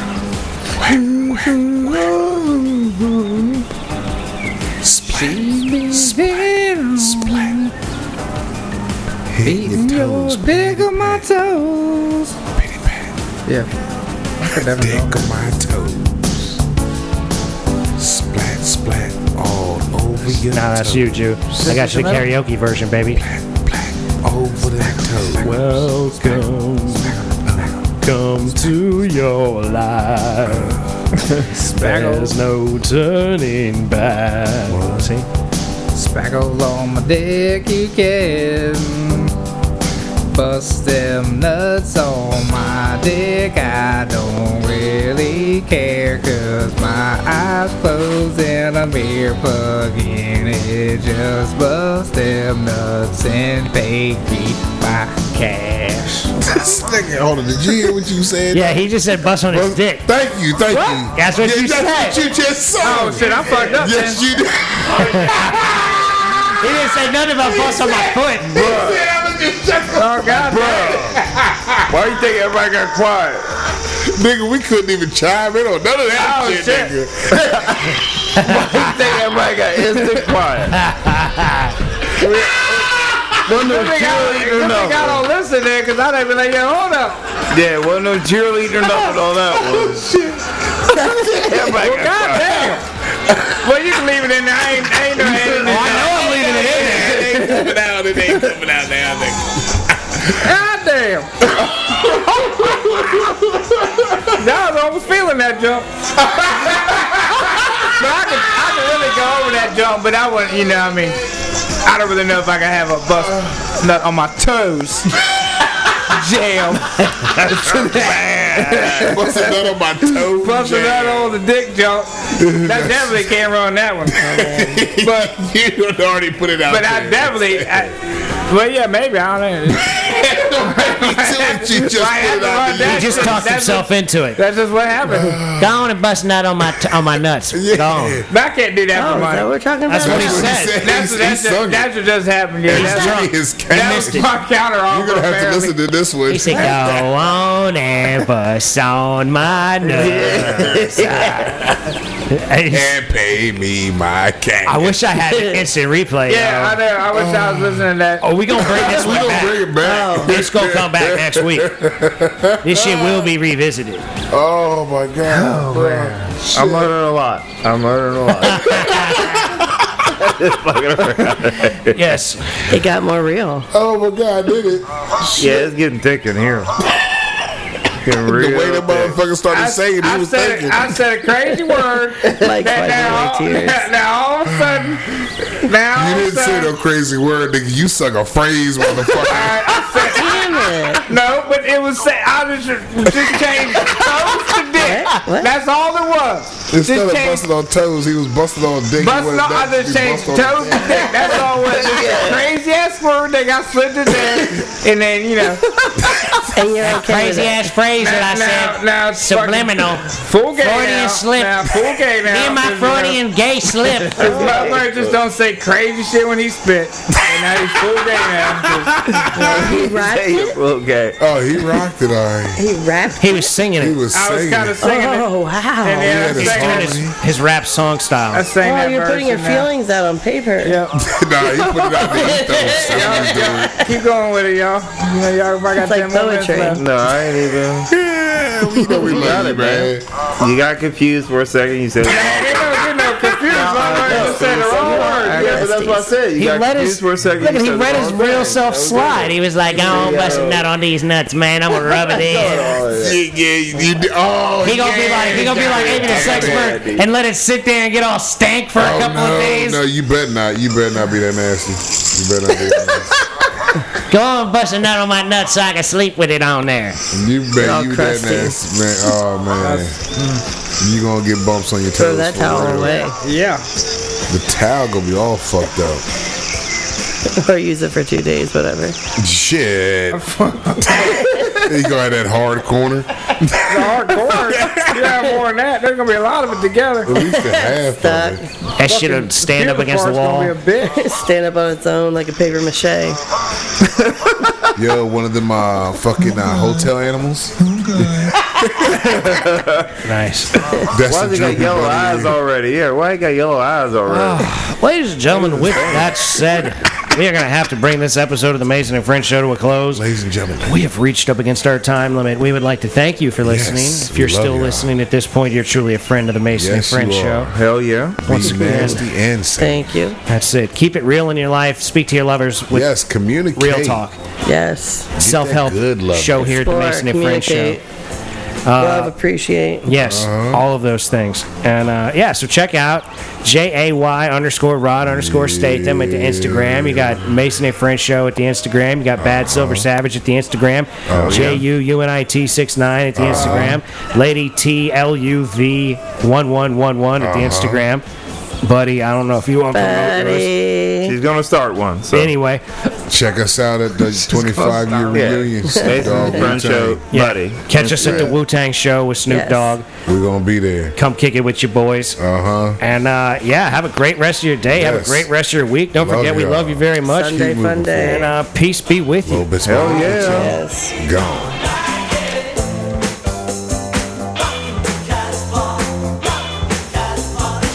Spin, splat. Eating yours, big on my toes. Pity pat. Yeah. I could never Dick know. on my toes. Splat, splat, all over your Nah, that's toes. you, Jew. I got you the karaoke version, baby. Splat, splat, over the toes. Welcome, come to your life. There's Spaggles, no turning back. See? spaggles on my dick, you can. Bust them nuts on my dick, I don't really care, cause my eyes closed and I'm here plugging it. Just bust them nuts and pay me my cash. This nigga, hold on, did you hear what you said? Yeah, he just said bust on his dick. Thank you, thank you. That's what yeah, you that's said. Oh, What you just said. I fucked up. Yes, you did. He didn't say nothing about bust on my foot. Oh, God. Why you think everybody got quiet? nigga, we couldn't even chime in on none of that Oh, shit, shit. nigga. You think everybody got instant quiet? One no cheerleader I number. got to listen there because I'd be like, yo, hold up. Yeah, one no cheerleader number on that one. Everybody got God quiet. damn. well, you can leave it in there. I ain't, I ain't no editing it. I'm leaving it in there. It ain't coming out, it ain't coming out now, nigga. God damn. now I was almost feeling that jump. but I could, I could really go over that jump, but I wouldn't, you know what I mean? I don't really know if I can have a bust nut on my toes. Jam. Bust a nut on my toes. Bust a nut on the dick jump. That definitely can't run that one. But you done already put it out But there. I definitely, I, well, yeah, maybe I don't know. you just Why put it out after there. He all just That's- talked that's- himself into it. That's just what happened. Go on and bust nut on my t- on my nuts. Yeah. Go on. But I can't do that Oh, for is that what money. we're talking about? That's what he That's what he said. said. That's He's- he's that's just, sung that's what just happened. Yeah, that's drunk. His that was You're my counter offer. gonna have to apparently. listen to this He one. said, "Go on and bust on my nuts." And pay me my cash. I wish I had an instant replay. Yeah, I yo. know. I wish I was listening to that. Oh, we gonna bring this we one gonna back. bring it back. It's gonna come back next week. This shit will be revisited. Oh my god. I'm learning a lot. I'm learning a lot. Yes. It got more real. Oh my god, did it? Yeah, it's getting thick in here. Getting The real way that thick. motherfucker started I, saying it, he I was said, thinking. I said a crazy word. Like, that now, like, tears. now all of a sudden, now you all of a didn't say sudden, no crazy word, nigga. You suck a phrase, motherfucker. I said, Damn it. No, but it was say I just just changed toes to dick. What? What? That's all it was. Instead of just change- busting on toes, he was busting on dick. He wanted Busting that on, I to just be changed busted on toes to dick. dick. That's all it was. It's a crazy ass word that got slipped in there, and then you know, And you're okay with Crazy it. ass phrase that I now, said. now it's fucking Subliminal. Full gay Freudian now. slip. Now, full gay now. Me and my You know, Freudian gay slip. His mother just don't say crazy shit when he spit, and now he's full gay now. He rocked Hey, it. okay. Oh, he rocked it, all right. He rapped. He was singing He it. was I was saying kind of it. singing it. Oh, And wow. then Yeah, I'm this whole- singing it. His, his rap song I style. sang Oh, that you're putting your version now. feelings out on paper. Yeah. nah, he put it out there. He thought he was saying he was doing it. Keep going with it, y'all. You know, y'all probably got It's like 10 more minutes poetry. left. No, I ain't even. Yeah, we know we Got love you, it, man. man. You got confused for a second. You said. You know, you know, confused. I just said the wrong I word. guess that's what I said. You He got let confused his for a second. look you at he said the let his "Oh, wrong real thing. self That was slide. good. He was like, "Go on, bust a nut on these nuts, man. I'm gonna rub it in." Oh, yeah. Yeah, yeah, you did. Oh, He gonna be yeah, like he gonna be like yeah, Amy the yeah, sex yeah. bird and let it sit there and get all stank for a Oh, couple no, of days. No, you better not. You better not be that nasty. You better not be that nasty. Go on, bust a nut on my nut so I can sleep with it on there. You all bet you that crusty. nasty, man. Oh man, you gonna get bumps on your toes. Throw that for towel real. away. Yeah. The towel gonna be all fucked up. Or use it for two days, whatever. Shit. you gonna have that hard corner. The hardcore. you have more than that. There's going to be a lot of it together. At least the half Stuck. of it. That shit'll stand up Computer against the part's wall. Gonna be a bitch. Stand up on its own like a paper mache. Yo, one of them uh, fucking uh, hotel animals. Nice. That's Why the he got droopy yellow bunny. eyes already? Yeah, why he got yellow eyes already? Ladies and gentlemen, with that said, we are going to have to bring this episode of the Mason and French Show to a close. Ladies and gentlemen, We have reached up against our time limit. We would like to thank you for listening. Yes, if you're we love still y'all. listening at this point, you're truly a friend of the Mason Yes, and Friend you Show. are. Hell yeah. Once be again, nasty and safe. Thank you. that's it. Keep it real in your life. Speak to your lovers with Yes, communicate. real talk. Yes. Self help good love. show here at the Mason and Friend Show. Uh, communicate, love, appreciate. Yes, all of those things. And uh, yeah, so check out J A Y underscore Rod underscore Statham at the Instagram. You got Mason A. French Show at the Instagram. You got Bad Silver Savage at the Instagram. J U U N I T 6 9 at the Instagram. Lady T L U V 1111 at the Instagram. Buddy, I don't know if you want to promote yours. Buddy. He's gonna start one. So Anyway, Check us out at the 25 year yeah. reunion. Snoop Mason Dogg Friend Show, Wu-Tang. yeah, buddy. catch us at the Wu Tang Show with Snoop Yes. Dogg. We're gonna be there. Come kick it with your boys. Uh huh. And uh, yeah, have a great rest of your day. Have a Yes. great rest of your week. Don't Love forget, we y'all. love you very much. Sunday keep fun moving And day. uh, peace be with you. Little bit Hell yeah. Yes. Gone.